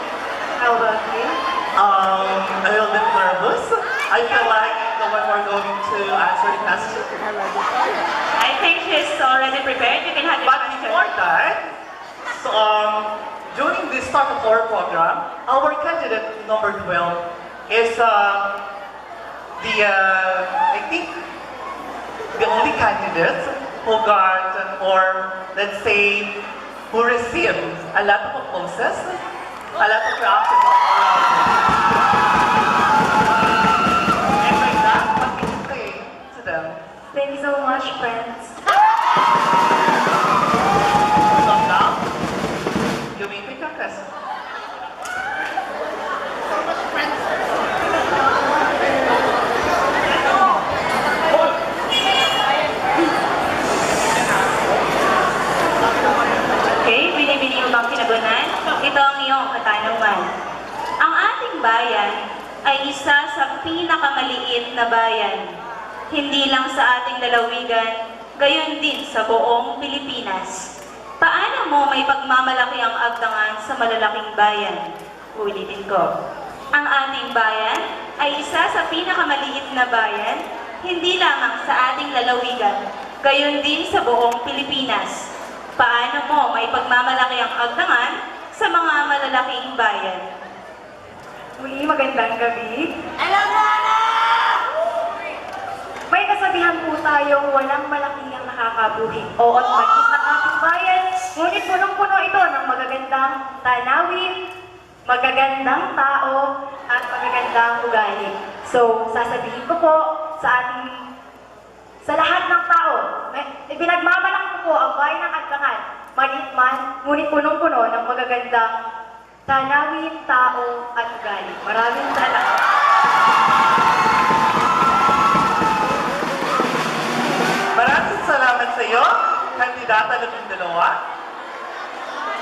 How about you? Um, a little bit nervous. I feel like the one we're going to answer the question. I think she's already prepared. You can have your But question. before that, so, um, during the start of our program, our candidate number 12 is uh, the, uh, I think, the only candidate who got, or let's say, who received a lot of applauses, a lot of reactions? Thank you so much, friends. So now, you may take your question. Okay, binibili mo bang kinagunan? Ito ang iyong katanungan. Ang ating bayan ay isa sa pinakamaliit na bayan. Hindi lang sa ating lalawigan, gayon din sa buong Pilipinas. Paano mo may pagmamalaki ang agdangan sa malalaking bayan? Ulitin ko. Ang ating bayan ay isa sa pinakamaliit na bayan, hindi lamang sa ating lalawigan, gayon din sa buong Pilipinas. Paano mo may pagmamalaki ang agdangan sa mga malalaking bayan? Muli, magandang gabi. May kasabihan po tayong walang malaki ang nakakabuhi. Oo, at maliit ng ating bayan, ngunit punong-puno ito ng magagandang tanawin, magagandang tao, at magagandang ugali. So, sasabihin ko po sa ating sa lahat ng tao, ibinagmamalaki ko po ang bayan ng Agdangan, maliit man, ngunit punong-puno ng magagandang tanawin, tao, at ugali. Maraming salamat. Maraming salamat sa iyo, kandidata ng dalawa.